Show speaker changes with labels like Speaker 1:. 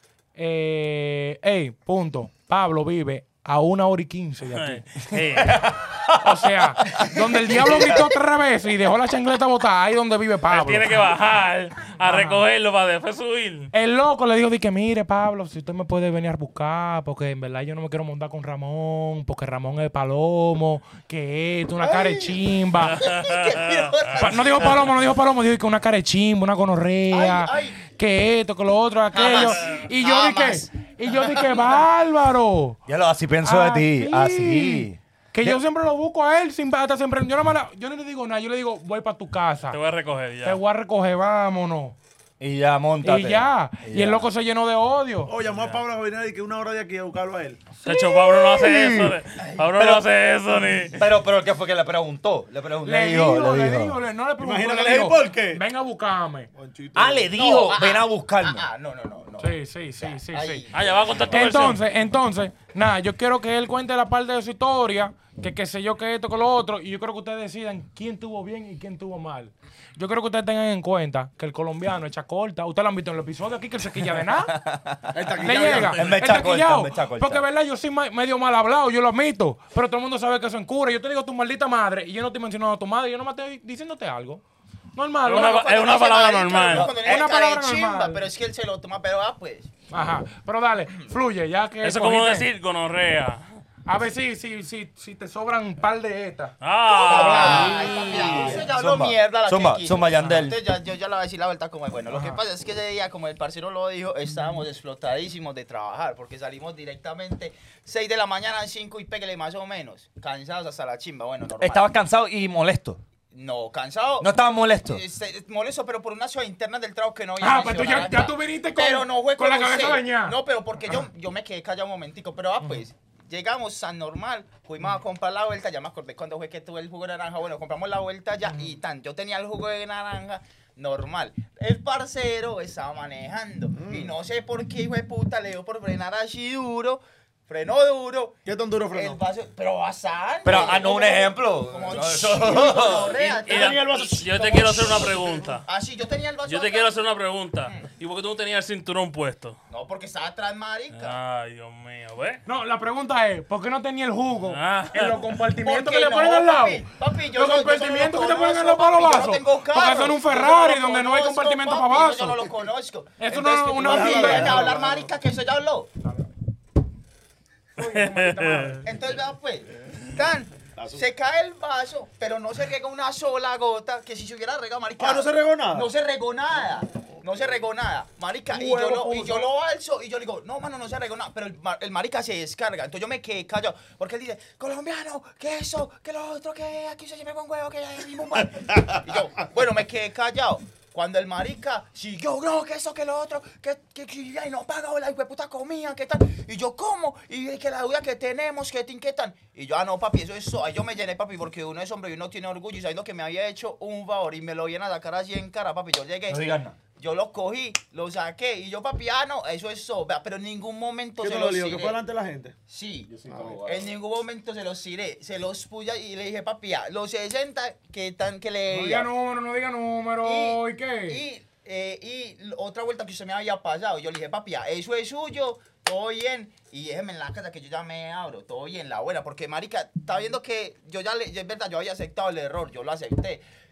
Speaker 1: eh, hey, punto, Pablo vive a una hora y quince de
Speaker 2: Eh,
Speaker 1: aquí.
Speaker 2: Sí.
Speaker 1: O sea, donde el diablo gritó tres veces y dejó la chancleta botada, ahí donde vive Pablo.
Speaker 2: Tiene que bajar a recogerlo para después subir.
Speaker 1: El loco le dijo, di que mire, Pablo, si usted me puede venir a buscar, porque en verdad yo no me quiero montar con Ramón, porque Ramón es palomo, que esto, una cara de chimba. Pa- No dijo palomo, no dijo palomo, dijo que una cara de chimba, una gonorrea,
Speaker 3: Ay,
Speaker 1: que esto, que lo otro, aquello.
Speaker 3: Jamás,
Speaker 1: y yo
Speaker 3: jamás.
Speaker 1: dije, y yo dije, bárbaro.
Speaker 4: Ya lo, así pienso de ti. ah, Así.
Speaker 1: Que yo siempre lo busco a él, sin hasta siempre. Yo, no yo no le digo nada, yo le digo, voy para tu casa.
Speaker 2: Te voy a recoger
Speaker 1: Te
Speaker 2: ya.
Speaker 1: voy a recoger, vámonos.
Speaker 4: Y ya, montate.
Speaker 1: Y ya. Y el loco se llenó de odio.
Speaker 5: Oh, llamó a Pablo a venir y que una hora de aquí a buscarlo a él.
Speaker 2: Chacho, Pablo no hace eso. de- Pablo
Speaker 4: Pero-
Speaker 2: no hace eso ni.
Speaker 4: Pero, pero, ¿qué fue que le preguntó? Le preguntó.
Speaker 1: Le dijo, le dijo, le- no le preguntó.
Speaker 5: Imagino que
Speaker 1: le
Speaker 5: le
Speaker 1: dijo,
Speaker 5: dijo, ¿por qué?
Speaker 1: Venga a buscarme.
Speaker 4: Ah, le dijo, ven a buscarme.
Speaker 3: Ah, ah, no, no, no. no.
Speaker 1: Sí, sí, sí, sí,
Speaker 3: Ahí.
Speaker 1: sí.
Speaker 2: Ah, ya va a contar tu
Speaker 1: Entonces, entonces, nada, yo quiero que él cuente la parte de su historia, que qué sé yo, que esto, que lo otro, y yo quiero que ustedes decidan quién tuvo bien y quién tuvo mal. Yo quiero que ustedes tengan en cuenta que el colombiano echa corta. Ustedes lo han visto en el episodio aquí, que él se quilla de nada. Le llega.
Speaker 4: Él me
Speaker 1: el
Speaker 4: echa corta,
Speaker 1: taquillao.
Speaker 4: me echa corta.
Speaker 1: Porque, verdad, yo soy ma- medio mal hablado, yo lo admito, pero todo el mundo sabe que eso encura. Yo te digo tu maldita madre y yo no estoy mencionando a tu madre, yo no me estoy diciéndote algo. Normal.
Speaker 2: Una
Speaker 1: ¿no?
Speaker 2: va- Es una
Speaker 3: Cuando
Speaker 2: palabra
Speaker 3: dice,
Speaker 2: normal.
Speaker 3: "Marito", cuando le
Speaker 1: Es una
Speaker 3: dice, "Cara de
Speaker 1: palabra
Speaker 3: chimba",
Speaker 1: normal.
Speaker 3: Pero es que él se lo toma, pero ah, pues.
Speaker 1: Ajá. Pero dale, fluye, ya que.
Speaker 2: Eso es como
Speaker 1: cogiste-
Speaker 2: decir gonorrea.
Speaker 1: A ver si, si, si, si te sobran un par de estas.
Speaker 2: Ah,
Speaker 3: Ay, papi, ya habló
Speaker 4: Zumba,
Speaker 3: mierda la
Speaker 4: zumba,
Speaker 3: Kiki.
Speaker 4: zumba, Yandel.
Speaker 3: Entonces, ya- yo ya le voy a decir la verdad como es. Bueno, lo que pasa es que ese día, como el parcero lo dijo, estábamos explotadísimos de trabajar porque salimos directamente 6 de la mañana, 5 y pégale más o menos. Cansados hasta la chimba. Bueno, normal.
Speaker 4: Estabas cansado y molesto.
Speaker 3: No, cansado.
Speaker 4: No estabas molesto.
Speaker 3: Este, molesto, pero por una ciudad interna del trago que no había
Speaker 1: Ah, pero tú ya, ya tú viniste con,
Speaker 3: pero no fue
Speaker 1: con la
Speaker 3: como
Speaker 1: cabeza
Speaker 3: usted.
Speaker 1: dañada.
Speaker 3: No, pero porque yo, yo me quedé callado un momentico. Pero ah, pues, llegamos a normal, fuimos a comprar la vuelta. Ya me acordé cuando fue que tuve el jugo de naranja. Bueno, compramos la vuelta ya y tan. Yo tenía el jugo de naranja normal. El parcero estaba manejando. Y no sé por qué, hijo de puta, le dio por frenar así duro. Frenó duro.
Speaker 5: ¿Qué tan duro
Speaker 3: El
Speaker 5: frenó?
Speaker 3: vaso, pero bastante.
Speaker 4: Pero, ah, no, un ejemplo.
Speaker 3: Como-
Speaker 4: No,
Speaker 3: Correa,
Speaker 2: y la- yo te quiero hacer una pregunta.
Speaker 3: Así, Ah, yo tenía el vaso.
Speaker 2: Yo te
Speaker 3: acá.
Speaker 2: quiero hacer una pregunta. ¿Y por qué tú no tenías el cinturón puesto?
Speaker 3: No, porque estaba atrás, marica.
Speaker 2: Ay, Dios mío, ¿ves?
Speaker 1: No, la pregunta es, ¿por qué no tenía el jugo
Speaker 2: Ah.
Speaker 1: en los compartimientos
Speaker 3: Porque
Speaker 1: que le
Speaker 3: no,
Speaker 1: ponen al lado?
Speaker 3: papi, papi, yo
Speaker 1: los
Speaker 3: no- yo
Speaker 1: compartimientos que
Speaker 3: solo
Speaker 1: te
Speaker 3: lo
Speaker 1: ponen en los palos
Speaker 3: conozco,
Speaker 1: vasos.
Speaker 3: papi, yo no tengo
Speaker 1: Porque
Speaker 3: carro.
Speaker 1: son un
Speaker 3: Yo no
Speaker 1: Ferrari
Speaker 3: lo
Speaker 1: donde no hay
Speaker 3: conozco,
Speaker 1: compartimiento
Speaker 3: papi,
Speaker 1: para vasos.
Speaker 3: Yo no lo
Speaker 1: Eso
Speaker 3: conozco. Entonces,
Speaker 1: no-
Speaker 3: que
Speaker 1: no
Speaker 3: tú
Speaker 1: es
Speaker 3: me
Speaker 1: verdad.
Speaker 3: vienes a hablar marica que eso ya habló. Entonces, ya pues, tan, se cae el vaso, pero no se riega una sola gota, que si se hubiera regado, marica.
Speaker 5: Ah, no se regó nada.
Speaker 3: No se regó nada. No se regó nada. Marica, y yo, lo, y yo lo alzo y yo le digo, no, mano, no se regó nada. Pero el, ma- el marica se descarga. Entonces yo me quedé callado. Porque él dice, colombiano, que eso, que lo otro, que aquí se lleva con huevo, que ya es mi mamá". Y yo, bueno, me quedé callado. Cuando el marica siguió, no, que eso, que lo otro, que, que, que ay, no paga la puta comida, que tal. Y yo, ¿cómo? Y que la duda que tenemos, que te inquietan. Y yo, ah, no, papi, eso es eso. Ahí yo me llené, papi, porque uno es hombre y uno tiene orgullo. Y sabiendo que me había hecho un favor y me lo vienen a sacar así en cara, papi, yo llegué.
Speaker 4: No digas nada.
Speaker 3: Yo los cogí, los saqué y yo, papi, ah, no, eso es eso. vea, Pero en ningún momento
Speaker 5: ¿Qué
Speaker 3: se
Speaker 5: te lo
Speaker 3: los
Speaker 5: digo? ¿Que
Speaker 3: tiré.
Speaker 5: fue delante de la gente?
Speaker 3: Sí, en ningún momento se los tiré. Se los puse y le dije, papi, ah, los 60 que tan que le.
Speaker 1: No diga número, no diga número, ¿y, qué?
Speaker 3: Y, eh, y l- otra vuelta que usted me había pasado, yo le dije, papi, ah, eso es suyo, todo bien. Y déjeme en la casa que yo ya me abro, todo bien, la buena. Porque, marica, está viendo que yo ya, le, ya es verdad, yo había aceptado el error, yo lo acepté.